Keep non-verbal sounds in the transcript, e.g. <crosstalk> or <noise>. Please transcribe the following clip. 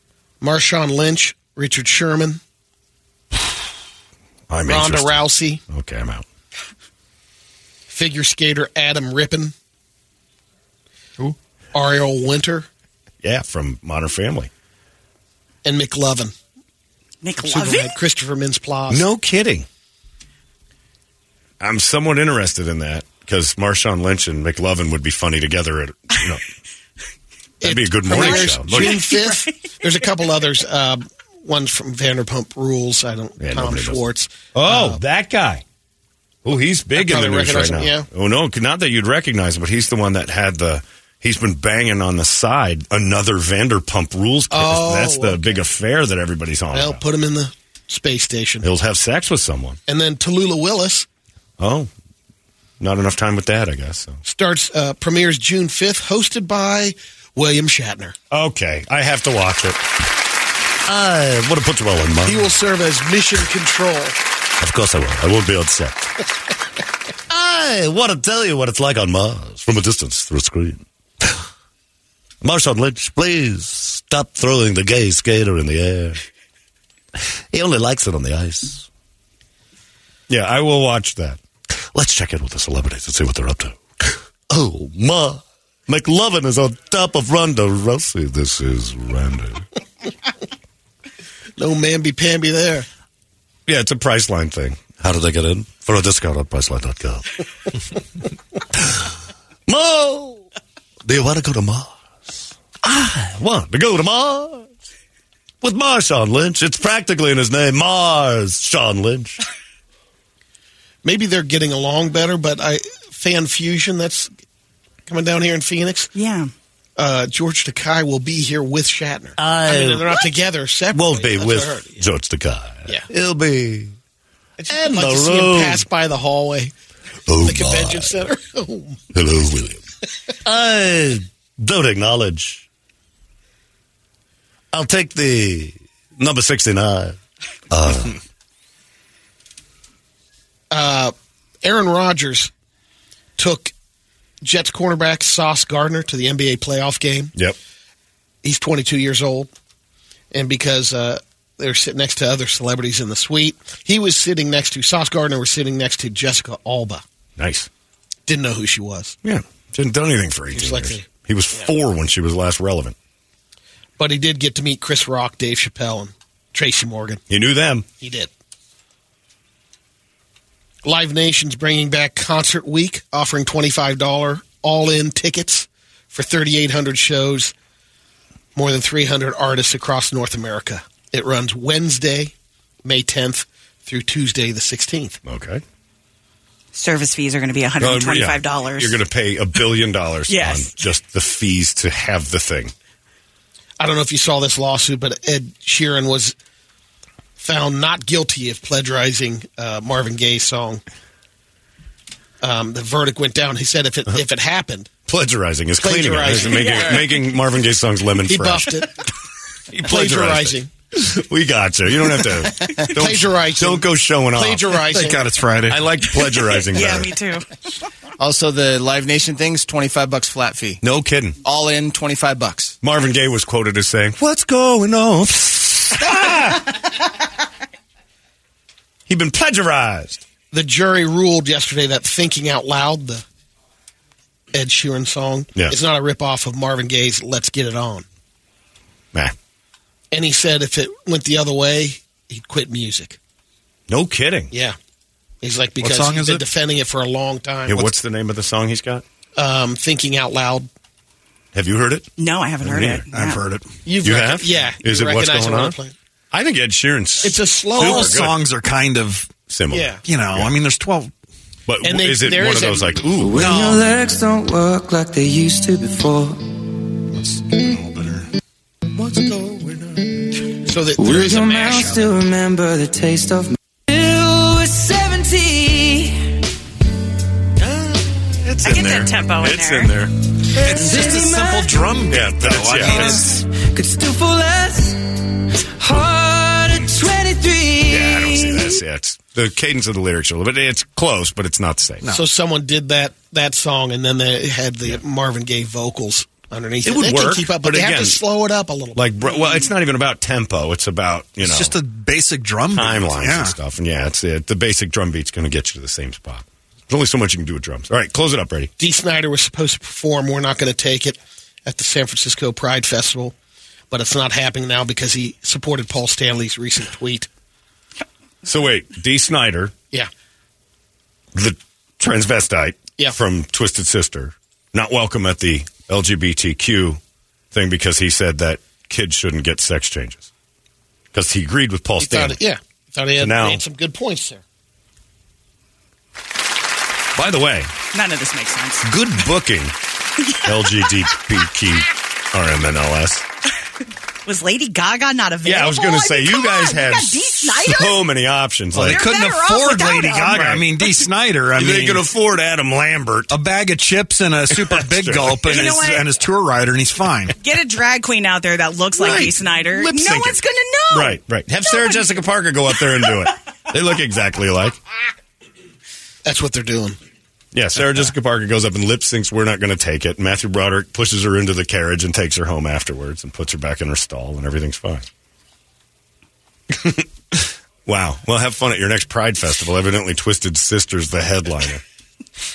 Marshawn Lynch, Richard Sherman, I'm Ronda interested. Rousey, Okay, I'm out. figure skater Adam Rippon, Ariel Winter, Yeah, from Modern Family. and McLovin. McLovin? Superman, Christopher Mintz-Plasse. No kidding. I'm somewhat interested in that because Marshawn Lynch and McLovin would be funny together. At, you <laughs> know, that'd be a good morning Premieres show. Look- <laughs> June fifth. There's a couple others. Uh, one's from Vanderpump Rules. I don't. Yeah, Tom nobody does. Schwartz. oh, that guy. Oh, he's big in I the probably news right recognize now. him, Oh no, not that you'd recognize him, but he's the one that had the. He's been banging on the side another Vanderpump Rules. Case. Oh, That's the okay. big affair that everybody's on. Well, about. Uh, put him in the space station, He'll have sex with someone. and then Tallulah Willis Oh, not enough time with that, I guess. So. starts uh, premieres June fifth, hosted by William Shatner. Okay, I have to watch it. I would have put you all in He mind. will serve as mission control. Of course I will. I won't be <laughs> upset. I want to tell you what it's like on Mars from a distance through a screen. <sighs> Marshawn Lynch, please stop throwing the gay skater in the air. He only likes it on the ice. Yeah, I will watch that. Let's check in with the celebrities and see what they're up to. <gasps> Oh, Ma. McLovin is on top of Ronda Rousey. This is Ronda. No mamby pamby there. Yeah, it's a Priceline thing. How did I get in? For a discount on Priceline.com. <laughs> Mo! Do you want to go to Mars? I want to go to Mars. With Marshawn Lynch. It's practically in his name, Mars Sean Lynch. Maybe they're getting along better, but I fan fusion that's coming down here in Phoenix. Yeah. Uh, George Takai will be here with Shatner. I- mean, they're not together separately. Won't be That's with what I heard. George Takai. Yeah. He'll be. I just And would like the to see him room. pass by the hallway, Oh, the convention my. center. <laughs> Oh, Hello, William. I don't acknowledge. I'll take the number 69. Aaron Rodgers took Jets cornerback Sauce Gardner to the NBA playoff game. Yep. He's 22 years old, and because uh, they were sitting next to other celebrities in the suite, he was sitting next to Sauce Gardner was sitting next to Jessica Alba. Nice. Didn't know who she was, Yeah. Didn't do anything for 18 He's like years. the- he was four when she was last relevant. but he did get to meet Chris Rock, Dave Chappelle, and Tracy Morgan. You knew them. He did. Live Nation's bringing back Concert Week, offering $25 all in tickets for 3,800 shows, more than 300 artists across North America. It runs Wednesday, May 10th through Tuesday, the 16th. Okay. Service fees are going to be $125. Yeah. Oh, You're going to pay a billion <laughs> dollars Yes. on just the fees to have the thing. I don't know if you saw this lawsuit, but Ed Sheeran was found not guilty of plagiarizing uh, Marvin Gaye's song. Um, the verdict went down. He said if Uh-huh. it, if it happened, Plagiarizing is cleaning it. It's Plagiarizing. Making, Yeah. making Marvin Gaye's songs lemon he fresh. buffed it. <laughs> <laughs> He plagiarized it. We got you. You don't have to. Don't, Plagiarizing. Don't go showing off. Plagiarizing. Thank God it's Friday. I like <laughs> plagiarizing better. <laughs> Yeah, me too. Also, the Live Nation things, 25 bucks flat fee. No kidding. All in, 25 bucks. Marvin Gaye was quoted as saying, What's going on? <laughs> Ah! <laughs> He'd been plagiarized. the jury ruled yesterday that Thinking Out Loud, the Ed Sheeran song, Yeah. is not a ripoff of Marvin Gaye's Let's Get It On. Nah. And he said if it went the other way, he'd quit music. No kidding. Yeah. He's like, because song he's is been it? defending it for a long time. Yeah, what's the name of the song he's got? um, Thinking Out Loud. Have you heard it? No, I haven't heard Me it. neither. I've Yeah. heard it. You've You rec- have? Yeah. Is you it What's recognize Going what I'm On? playing. I think Ed Sheeran's It's a slow All Super good. songs are kind of, similar. Yeah. you know, I mean, there's 12. But And they- is it there one is of those a- like, ooh, No. legs don't work like they used to before. All better. So that there is a I mashup. still remember the taste of. It was 70. Uh, it's I in get there. that tempo in it's there. in there. It's just a simple drum Yeah, beat, though. that's- I yeah. mean, it's, Could still for less. Hard at 23. Yeah, I don't see this. Yeah, it's the cadence of the lyrics are a little bit. It's close, but it's not the same. So someone did that that song, and then they had the Marvin Gaye vocals underneath. It It, would they work, can keep up, but, but they have again- to slow it up a little. bit. Like, bro- well, it's not even about tempo. It's about you know it's just a basic drum beat. timelines Yeah. and stuff. And yeah, it's it. the basic drum beat's going to get you to the same spot. There's only so much you can do with drums. All right, close it up, Brady. D. Snyder was supposed to perform. We're not going to take it at the San Francisco Pride Festival, but it's not happening now because he supported Paul Stanley's recent tweet. So wait, D. Snyder, Yeah, the transvestite Yeah. from Twisted Sister, not welcome at the LGBTQ thing because he said that kids shouldn't get sex changes because he agreed with Paul he Stanley. thought, yeah, he thought he had now- made some good points there. By the way, None of this makes sense. good <laughs> booking, LGBTQ RMNLS. Was Lady Gaga not available? Yeah, I was going to say mean, you Oh, come guys on, had you got Dee Snyder? so many options. Well, they like, couldn't better off afford without Lady him. Gaga. I Right. mean, <laughs> D. Snyder. I they mean, could afford Adam Lambert. a bag of chips <laughs> and a super big true. gulp and You know his, what? and his tour rider, and he's fine. Get a drag queen out there that looks like Right. Dee Snyder. Lip no syncing. one's going to know. Right, right. Have Sarah Jessica Parker go up there and do it. They look exactly alike. That's what they're doing. Yeah, Sarah Jessica Parker goes up and lip syncs We're Not Going to Take It. Matthew Broderick pushes her into the carriage and takes her home afterwards and puts her back in her stall, and everything's fine. <laughs> wow. Well, have fun at your next Pride Festival. Evidently, Twisted Sister's the headliner.